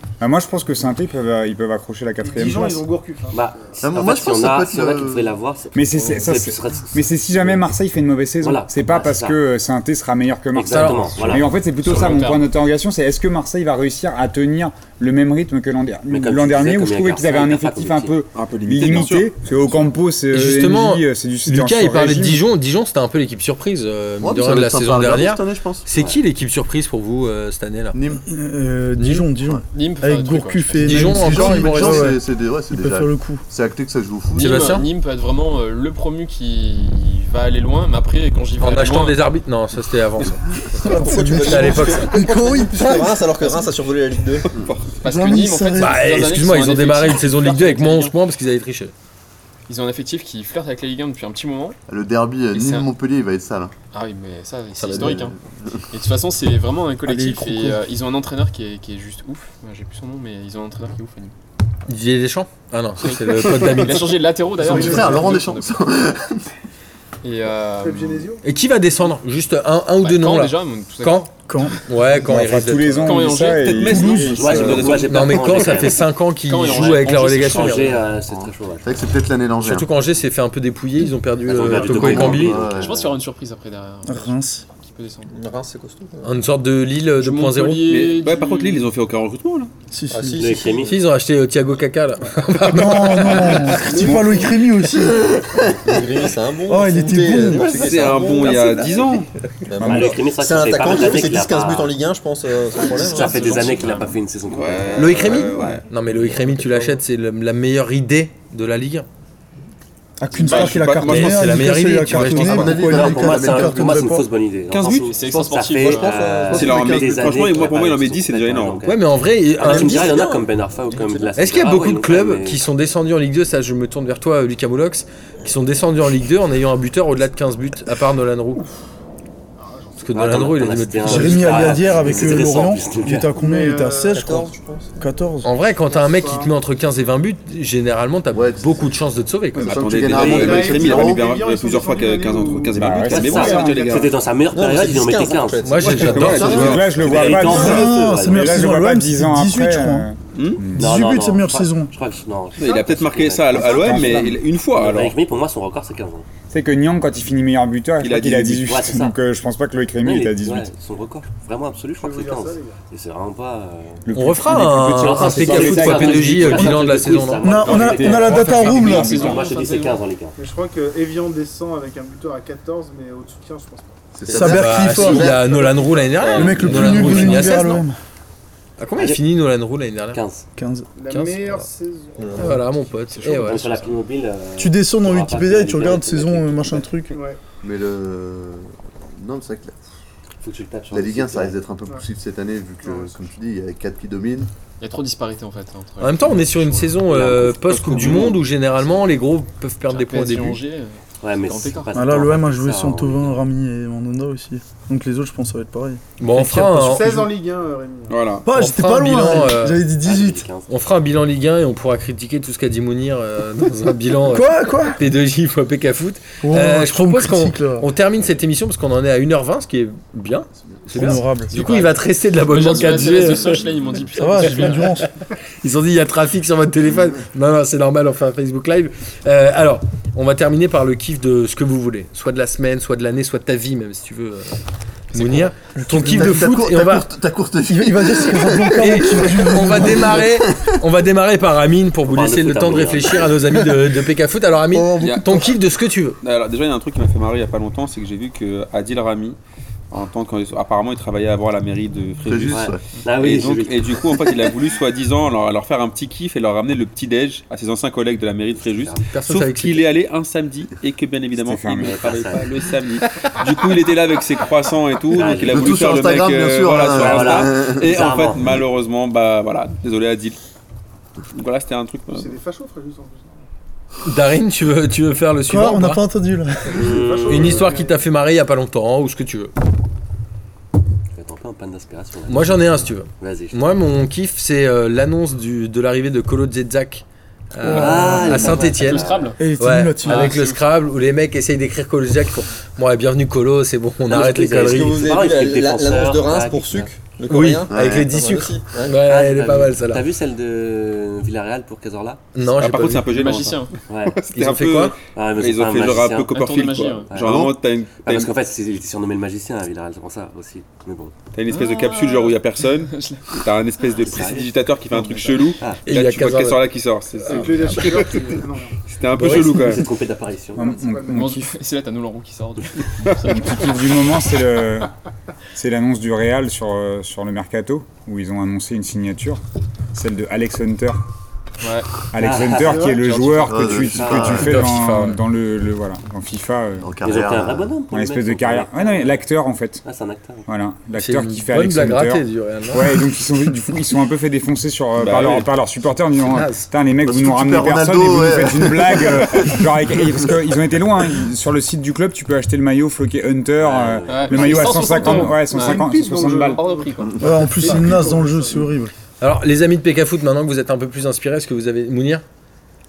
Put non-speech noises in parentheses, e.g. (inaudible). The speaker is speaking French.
Bah, moi, je pense que Saint-Prix, ils peuvent, euh, ils peuvent accrocher la quatrième Dijon, place. ils ont Gourcuff. hein. Bah, Ah, en moi, fait, je s'il y pense en que ça a, peut être, s'il y en a qui euh, voudraient l'avoir, c'est. Mais c'est- c'est- ça, ça c'est- sera- Mais c'est si jamais Marseille fait une mauvaise saison. Voilà. C'est pas Ah, c'est parce ça. que Saint-Thé sera meilleur que Marseille. Exactement, voilà. Et en fait, c'est plutôt Sur ça le mon long point terme. d'interrogation c'est est-ce que Marseille va réussir à tenir le même rythme que l'an der- Mais comme l'an tu disais, dernier, où comme je il y a trouvais qu'ils avaient un Garcia, il effectif y a un pas de peu Un peu limité, bien sûr. limité Parce que Ocampo, c'est Et justement, Mendy, euh, c'est du c'est un Lucas, il parlait de sur-régime. Dijon. Dijon, c'était un peu l'équipe surprise euh, Ouais, mine de rien, ça va de être la sympa à saison regarder dernière. cette année, je pense. C'est qui l'équipe surprise pour vous euh, cette année-là Nîmes. Euh, Dijon, Dijon. Nîmes peut faire Avec des trucs, ouais. Gourcuff et Dijon, Nancy, encore, ils vont Dijon, rester. c'est- c'est des- ouais, c'est ils peuvent déjà. faire le coup. C'est acté que ça joue au foot. Tu vas ça Nîmes, euh, Nîmes peut être vraiment euh, le promu qui va aller loin, mais après, quand j'y vais. En aller achetant loin- des (laughs) arbitres Non, ça c'était avant. ça. Pourquoi tu veux C'était à dire l'époque. ça. Nico, il plus que Reims alors que Reims a survolé la Ligue 2 Parce que Jean-Louis Nîmes, en fait, Sarré. c'est- Bah, c'est un année excuse-moi, qui ils ont un démarré une effectif saison de qui Ligue 2 avec flirte moins la 11 Ligue points parce qu'ils avaient triché. un. Ils ont un effectif qui flirte avec la Ligue 1 depuis un petit moment. Le derby euh, Et c'est un- Nîmes-Montpellier, il va être sale. hein. Ah oui, mais ça, Ça c'est va historique. être- hein. Et de toute façon, c'est vraiment un collectif. Allez, et euh, ils ont un entraîneur qui est, qui est juste ouf. Ouais, J'ai plus son nom, mais ils ont un entraîneur qui est ouf. à Nîmes. Didier Deschamps Ah non, ça, c'est le pote d'Amine. Il a changé de latéraux d'ailleurs. Euh, Ils ont dû faire Laurent Deschamps. (laughs) Et euh, Pep Genesio. Et qui va descendre Juste un, un ou bah, deux Caen, noms là. déjà, donc, tout ça- Quand Caen. Ouais, quand Bon, il enfin, risque tous les d'être- ans, Quand on et dit Angers, ça. peut-être et- Metz, non Toulouse, Ouais, j'ai euh, pas- ouais, j'ai pas Non mais changé. quand ça fait 5 ans qu'ils Caen et jouent Angers, avec la Angers, c'est relégation. changé. Angers, euh, c'est très chaud. ouais. C'est vrai que c'est peut-être l'année hein. l'Angers. Surtout qu'Angers s'est fait un peu dépouiller, ils ont perdu Ils ont euh, perdu Toko Toko et Cambi. Ekambi, ouais. Je pense qu'il y aura une surprise après derrière. Reims. Qui peut descendre. Reims, c'est costaud. quand même. Une sorte de Lille 2.0. Mais, ouais, par contre, Lille, ils ont fait aucun recrutement là. Si, si. Ah, si, Le si, si. Camille. Si, ils ont acheté euh, Thiago Kaka là. Non, non, dis pas Loïc Rémy aussi. Le Grémy, c'est un bon. Oh, il était Fonté, bon. euh, C'est un bon il y a 10 ans. Bah, Bah, bah, le Clémy, C'est un vrai que ça fait pas attaquant mal qui a d'années fait qu'il a 10-15 pas- buts en Ligue 1, je pense, euh, sans problème. Ça hein. fait des années qu'il n'a pas fait une saison complète. Loïc Rémy Ouais. Non mais Loïc Rémy, tu l'achètes, c'est le- la meilleure idée de la Ligue. Ah, qu'une Bah, star je qui l'a sais pas, moi, je cartonné, pense que c'est la meilleure Lucas, il idée, a tu vois, je cartonné, pense. Non, pourquoi Lucas, pour moi, il a c'est un- pour moi, c'est cartonné une fausse bonne idée. 15 buts, c'est extra extra-sportif, je pense, ouais. C'est leur mec. Franchement, moi, pour moi, il en met 10, c'est déjà énorme. Ouais mais en vrai, un- Ah, tu me diras, il y en a bien. comme Ben Arfa ou comme de la est-ce qu'il y a Ah, beaucoup ouais, de donc, clubs mais- qui sont descendus en Ligue 2, ça je me tourne vers toi euh, Lucas Moulox, qui sont descendus en Ligue 2 en ayant un buteur au-delà de 15 buts, à part Nolan Roux Parce que Nolan Attends, Roux il on a a dit cité un- mais- Jérémy Ah, Aliadière avec c'est euh, récent, Lorient, c'est il était à combien Il était à 16, je crois. 14, je pense. 14. En vrai, quand t'as un mec qui te met entre 15 et 20 buts, généralement t'as Ouais, beaucoup de chances de te sauver. quoi. Ouais, Sachant que Attendez, tu gagnes déjà, un monde, Loïc Rémy, t'as il a gagné mis un bien- oh, monde, bien plusieurs ils fois sont que 15 ans- descendus 15 et en 20 buts. Ligue un. Ouais, C'est c'est bon, c'est ça. bien, les gars. C'était dans sa meilleure Non, mais période, il en c'est mettait 15, en 15. fait. Moi j'ai- j'adore c'est ce vrai. joueur. Donc là, je le Il vois avait pas. été en dix- France, Ah, ouais. c'est meilleure Là, je le saison à vois pas l'OM, 10 ans c'était 18, après. je crois. euh, hein. Hmm 18 buts, sa meilleure je crois- saison. Je crois que non. Il a peut-être marqué ça à l- à l'OM, mais il- une fois alors. Avec lui, pour moi, son record, c'est 15 ans. C'est que Nyang, quand il finit meilleur buteur, je Il a crois qu'il a 18. 18. Ouais, c'est ça. Donc euh, je pense pas que Loïc Rémy Ouais, était à ouais, (laughs) 18. Son record, vraiment absolu, je crois que c'est 15. Et c'est vraiment pas. euh, Le On plus- refera un des plus un- petits un records, c'est PK ça, foot, c'est quoi, ça. PDJ, euh, bilan de la saison, non On a, on a- on a la data room là. saison. Moi, je te dis, c'est 15 en Ligue 1. Mais je crois que Evian descend avec un buteur à 14, mais au-dessus de 15, je pense pas. C'est Ça ça. Saber Bah, si, Clifford, il a Nolan Roux l'année dernière. le mec le plus Nolan nul Roux, de il finit à l'univers à 16, non l'OM. À combien il finit Nolan Roux l'année dernière 15. 15. La 15, meilleure voilà. saison. Voilà mon pote. C'est Eh chaud. ouais. Même sur la Prime Mobile. euh, Tu descends dans Ah, on va Wikipédia pas et tu faire regardes les saison calculs. euh, machin truc. Ouais. Mais le. Non, mais c'est vrai que la- Faut que tu le tapes sur la le Ligue 1, site, ça euh, risque d'être un peu poussif cette année, vu Ouais, que, comme tu dis, il y a 4 qui dominent. Il y a trop de disparités en fait. hein, entre- En même temps, on est sur une saison euh, post-Coupe du Monde où généralement les gros peuvent perdre des points au PSG, début. Angers, euh, Ouais, mais Grand c'est écart. pas Ah là, tant, l'OM a c'est joué ça, hein. Santovin, Rami et Mandanda aussi. Donc les autres, je pense, ça va être pareil. Bon, on fera un, 16 en Ligue 1, euh, Rémi. Voilà. Pas, On Bah, j'étais fera un pas loin. bilan, hein. euh, J'avais dit Ah, 18. c'est 15. on fera un bilan Ligue 1 et on pourra critiquer tout ce qu'a dit Mounir euh, dans un bilan euh, Quoi, quoi P2J (laughs) fois PK Foot. Oh, Euh, je trop propose qu'on- critique, là. On termine cette émission parce qu'on en est à 1h20, ce qui est bien. C'est bien. Honorable. Du coup, il va te rester de les gens l'abonnement sur la SMS 4G. de Sochla, ils m'ont dit Ça putain, va, qu'est-ce j'ai que fait je viens de- l'endurance. (laughs) Ils ont dit il y a trafic sur votre téléphone. Non, non, c'est normal, on fait un Facebook Live. Euh, alors, on va terminer par le kiff de ce que vous voulez. Soit de la semaine, soit de l'année, soit de ta vie, même si tu veux, euh, Mounir. Ton kiff Ta- de ta foot, cour- et ta on va, courte- (laughs) Ta courte Il va- il va dire c'est un blanc et on va démarrer, on va démarrer par Amine pour vous parle laisser de le foot, temps de Amine, hein. réfléchir à nos amis de, de PK Foot. Alors, Amine, Il y a- ton kiff de ce que tu veux. Euh, Alors, déjà, il y a un truc qui m'a fait marrer il y a pas longtemps, c'est que j'ai vu que Adil Rami, en tant que, apparemment, il travaillait avant à la mairie de C'est Fréjus. juste, Ouais. ouais. Ah Et, oui, donc- j'ai vu. et du coup, en fait, il a voulu soi-disant leur, leur faire un petit kiff et leur ramener le petit déj à ses anciens collègues de la mairie de Fréjus. Personne Sauf savait que qu'il est allé un samedi et que bien évidemment C'était il fermé. ne travaille pas le samedi. Du coup il était là avec ses croissants et tout, Ah, donc il a Le voulu tout sur faire le mec Instagram, bien euh, sûr. voilà, hein, sur ouais, Insta. voilà. Euh, Et en Bizarrement. fait malheureusement bah voilà, désolé Adil. Donc voilà c'était un truc. euh, C'est des fachos, Fréjus, en plus. Darin, tu veux, tu veux faire le Quoi suivant On ou n'a pas pas entendu là. Mmh. Une histoire qui t'a fait marrer il y a pas longtemps, ou ce que tu veux. Je vais être un peu en panne d'inspiration. là. Moi, j'en ai un si tu veux. Vas-y. je- Moi, mon kiff, c'est euh, l'annonce du- de l'arrivée de Colo Zedzak euh, Ah, il à est Saint-Etienne. Le Scrabble Et il était Ouais, nul là-dessus. avec Ah, le c'est Scrabble où les mecs essayent d'écrire Colo Zedzak pour Moi, bienvenue Colo, c'est bon, on Ah, arrête je les te disais, conneries. est-ce Est-ce que vous Pareil, avez avec vu les la- la- défenseurs, l'annonce de Reims tac, pour tac. Suc le coréen. Ouais. avec les 10 Pas mal sucres. aussi. Ah, Ouais. Ouais, elle est pas mal T'as celle-là. vu celle de Villarreal pour Cazorla Non, Ah, par j'ai pas contre, c'est vu. un peu Le gênant. ça. magicien. (laughs) Ouais. C'était Ils un ont fait peu- quoi Ah, mais c'est Ils pas ont fait genre un peu magicien. Un tour de Copperfield magie, quoi. ouais. Genre Ah bon vraiment t'as une, Ah, t'as parce une, qu'en fait, c'est- il était surnommé le magicien à Villarreal, c'est pour ça aussi. Mais bon. t'as une espèce de capsule genre où il y a personne, Ah. (laughs) t'as un espèce de précipitateur qui fait un truc chelou, Ah. Et et il y a là tu vois Cazorla. Cassorla qui sort. C'est- c'est- Avec le Dashkeller qui. Ah non, non. (laughs) C'était un peu Ouais, chelou quand Il s'est même. trompé d'apparition. Mon, c'est pas le mon- même. mon Bon, kiff c'est là, t'as Nolan Roux qui sort. donc. (laughs) kiff du moment, c'est le, c'est l'annonce du Real sur, euh, sur le mercato où ils ont annoncé une signature, celle de Alex Hunter. Ouais. Alex Ah, Hunter qui est le joueur FIFA, que tu, de FIFA, que tu fais ouais. dans, FIFA, ouais. dans le, le- voilà dans FIFA, euh, Ils Dans ont fait un carrière. vrai euh, bonhomme. pour dans le l'espèce de hein. mec, carrière. pour- Ouais, non, l'acteur en fait. Ah, c'est un acteur. Voilà, C'est l'acteur une qui fait bonne Alex blague Hunter. ratée du Real. non Ouais, et donc ils sont, du coup, ils sont un peu fait défoncer sur, euh, Bah par, oui. leur- par leurs supporters en disant C'est naze. Putain, les mecs, Parce vous que nous tu ramenez perds personne Bah, Ronaldo, et vous nous ouais. faites une blague. (laughs) euh, genre avec- et parce qu'ils ont été loin. hein. Sur le site du club, tu peux acheter le maillot floqué Hunter. euh, Ouais. le maillot à 160 150, hein. euros. ouais, 150, Ouais. 160 balles. Hors de prix, quoi. ah, Ouais, en plus, c'est une naze dans le jeu, c'est horrible. Alors, les amis de PKFoot, maintenant que vous êtes un peu plus inspirés, est-ce que vous avez. Mounir